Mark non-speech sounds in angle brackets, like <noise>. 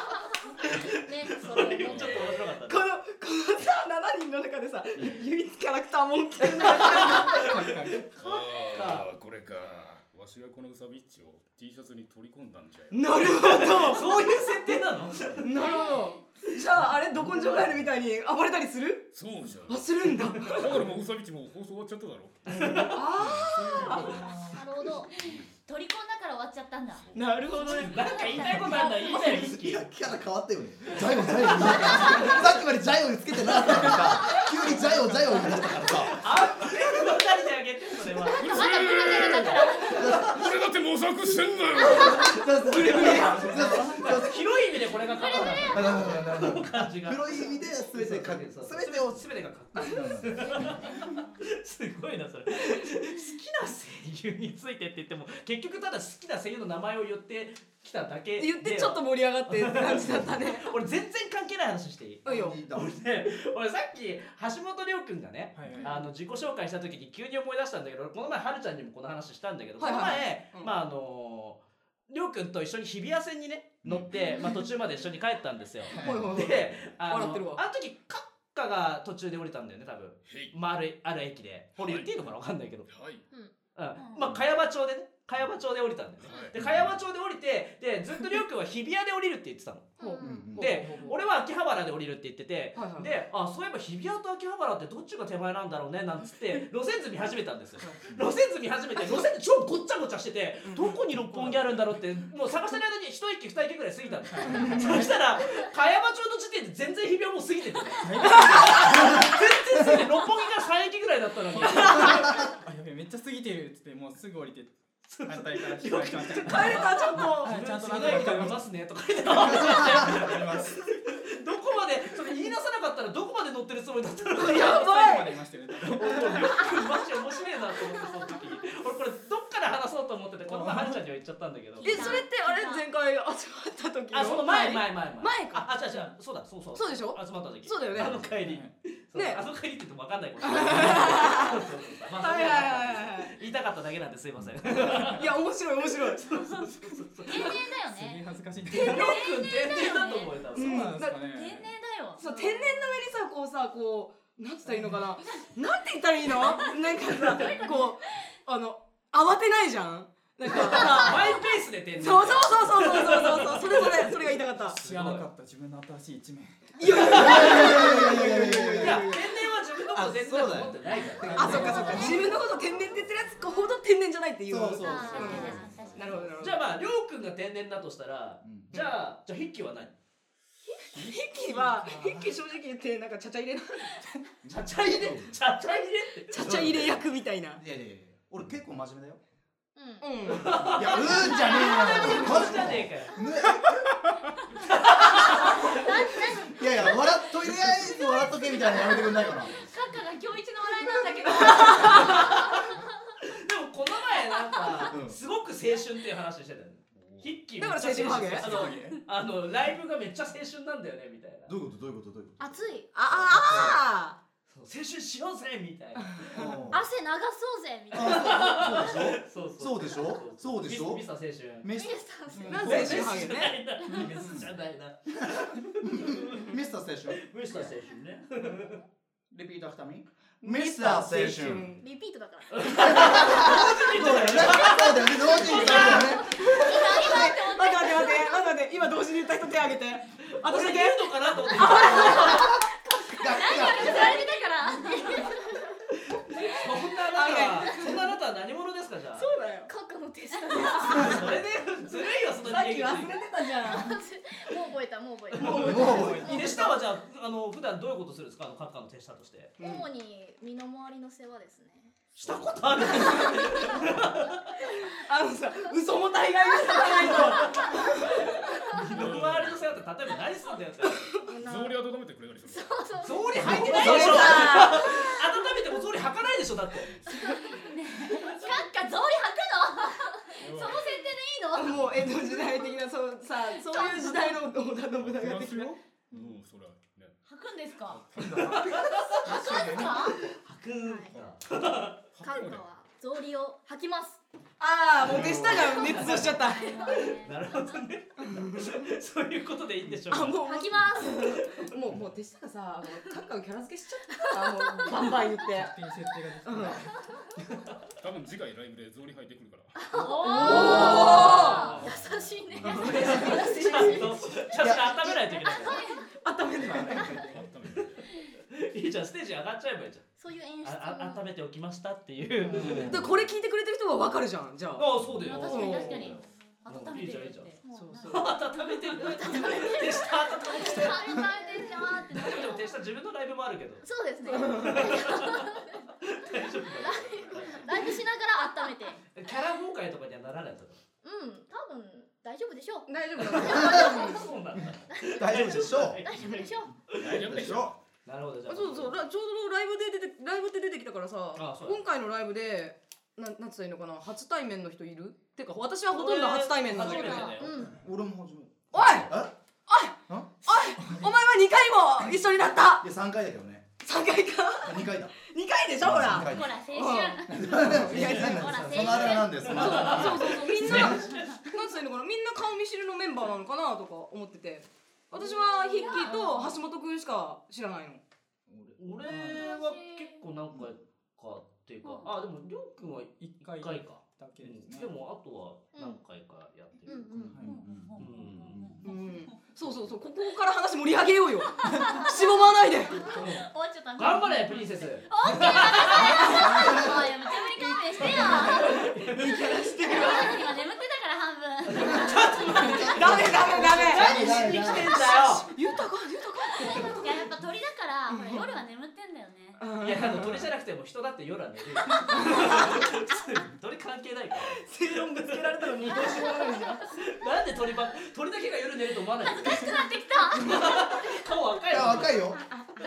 ね、そそれれねもちょっと面白かったねこのこのさ7人の中でさ唯一キャラクターもんってるああ、これか。わしがこのウサビッチを T シャツに取り込んだんじゃよ。なるほそういう設定なのどなるほどじゃああれど根性ガエルみたいに暴れたりするそうじゃん。あするんだだからもうウサビッチも放送終わっちゃっただろ。なるほど取り込んだから終わっちゃったんだ。なるほどねなんか言いたいことあんだいいんだよミスキキーャラ変わったよねジャイオジャイオさっきまでジャイオつけてなかったのにさ急にジャイオジャイオ言い出したからさあんまり二人であげてそれはなんかまだブルベルだから。俺だって模索してんだよ。ブレブレ広い意味でこれがカッカだ感じが黒い意味で全てかそうそう全てを全てがカッカすごいなそれ好きな声優についてって言っても結局ただ好きな声優の名前を言ってきただけで言ってちょっと盛り上がってる感じだったね俺全然関係ない話していいうんよで俺さっき橋本涼君がね、はいあの自己紹介した時に急に思い出したんだけどこの前はるちゃんにもこの話したんだけど、はいはいこの前、うんまああの涼君と一緒に日比谷線にね乗って、まあ、途中まで一緒に帰ったんですよほいほいほいであ笑のってるわあの時カッカが途中で降りたんだよね多分へい。まあ、あるある駅でこれ言っていいのかなわかんないけど、はい。うんまあ茅場町でね茅茅場町で降りたんだよねで茅場町で降りてでずっとりょうくんは日比谷で降りるって言ってたのうんうんで俺は秋葉原で降りるって言っててはいはいであそういえば日比谷と秋葉原ってどっちが手前なんだろうねなんつって路線図見始めたんですよ路線図見始めて路線図超ごっちゃごちゃしててどこに六本木あるんだろうってもう探してる間に一駅二駅ぐらい過ぎたのそしたら茅場町の時点で全然日比谷もう過ぎてて全然過ぎて <laughs> 六本木が三駅ぐらいだったのに <laughs> あやべえめっちゃ過ぎてるっつってもうすぐ降りて反対から引よっく越しました帰れたちゃんいとちゃんとその駅から見ますねとか言ってたあります <laughs> どこまでそれ言い出さなかったらどこまで乗ってるつもりだったのかや最後ばまいでいましたよねマジ面白いなと思ってその時俺これどっから話そうと思っててこの前はるちゃんには言っちゃったんだけどえそれってあれ前回集まった時のあその前前前前前かああ違う違うそうだそうそうそうでしょ集まった時そうだよねあの帰りそうねあの帰りって言っても分かん <laughs> ないことそうそうそうまあはいはいはいは言いたかっただけなんですいませんりょういいや面白い面白い天然だよすげえね恥ずかしいんだく <laughs> けどん天然だと思えたそうなんですか天然ねだよそう天然の上にさこうさこうなんつったらいいのかななんて言ったらいいのなんかさこうあの慌てないじゃんなんかさマイペースで天然そうそうそうそうそうそうそうそれそれそれが言いたかった知らなかった自分の新しい一面いやいやいやいやいやいやいや天然は自分のこと全然だと思ってないからあそっかそっか自分のこと天然って言ってるやつほど天然じゃないっていうそうそうあー確かに確かになるほどなるほどじゃあまありょうくんが天然だとしたらうんじゃあじゃあ筆記は何ヒッキーはヒッキー正直言ってなんかちゃちゃ入れなちゃちゃ入れちゃちゃ入れってちゃちゃ入れ役みたいないやいやいや俺結構真面目だようんうんいやうーんじゃねえよそうじゃねえかよねいやいや、笑っとりあえず笑っとけみたいなのやめてくんないかな。カッカが今日一の笑いなんだけどでもこの前なんかうんすごく青春っていう話してたよねヒッキーめっちゃだから青春ハゲあのあのライブがめっちゃ青春なんだよねみたいなどういうことどういうことどういうこ暑いああそう青春しようぜみたいなと。あ汗流そうぜみたいなあそうそうでしそうそうでしょそうでしょミスミスター青春ょ。メミススター先なんメでス青春ハじゲゃなねいなメスじゃないなミスター青春。ミスター青春ねリピートアフタミ。ミスター青春。生リピートだ <laughs> からそうだよね。そうだよね。同時に言ったよね。待って待って待って待って待って今同時に言った人手挙げて私だ私出けるのかなと思っていやいや振られてたからそんなあなたはそんなあなたは何者ですかじゃあそうだよカッカの手下でそれでずるいよその逃げ口たじゃん <laughs> もう覚えたもう覚えたもうもう手下はじゃああの普段どういうことするんですかあのカッカの手下として主に身の回りの世話ですねしたことあるあのさ嘘も大概見せないと身の回りの世話って例えば何するんだ <laughs> よって草履温めてくれたりする草履履いてないでしょ温めても草履履かないでしょだってカッカ草履履くのその設定でいいのもう江戸時代的なそうさそういう時代の織田信長的なうんそれはね履くんですか履くカッカは草履を履きますああもう手下が熱造しちゃったあなるほどねそういうことでいいんでしょうも履きますうもうもう手下がさあのカッカのキャラ付けしちゃったからもうバンバン言って勝手に設定ができてうん多分次回ライブで草履履いてくるか <laughs> らおお優しいねちゃんとちゃんと温めないといけないか温めて温めてらいいじゃんステージ上がっちゃえばいいじそういう演ゃんああ出温めておきましたっていうでこれ聞いてくれてる人はわかるじゃんじゃあああそうだよ確かに確かに温めていいるっじゃんいいてももうなんか <laughs> 温めてる手下温めて疲れたんでしょってなるでも手下自分のライブもあ <laughs> るけどそうですね大丈夫ライブしながら温めてキャラ崩壊とかにはならないとうん多分大丈夫でしょう大丈夫だそうなんだ大丈夫でしょう。大丈夫でしょう大丈夫でしょなるほどじゃあそうそうらちょうどライブで出てライブって出てきたからさあそうだ今回のライブでななんつったらいいのかな初対面の人いるてか私はほとんど初対面なんだけど初めてだようん俺も初めて。おいえ？お前は2回も一緒になった <laughs> いや三回だけどね。 3回か二回だ。 2回でしょほら三回ほら青春いやいやいやほら青春そのあれはなんです。そのあれはそうそうそうみんななんつうのかなみんな顔見知りのメンバーなのかなとか思ってて私はヒッキーと橋本くんしか知らないの俺は結構なんかかっていうかあでもりょうくんは一一回回かだけですね。でもあとは何回かやってる、うんうんうんはいううんんうんうんうん、そうそうそう、ここから話盛り上げよう <laughs> よ。しぼまないで。終わっちゃった。頑張れプリンセスオッケー。もうやめちゃぶり勘弁してダメよ。今眠ってたから半分。ダメダメ。何しに <laughs> 来てんだよゆたか、ゆたいややっぱ鳥だから、ほら夜は眠ってんだよね。か。いやあの鳥じゃなくても人だって夜は <laughs> 寝るよ鳥関係ないから正論ぶつけられたのに、どうしようもないじゃん。なんで鳥ばっ鳥だけが夜寝ると思わないの熱くなってきた。顔赤いいやよ若いよ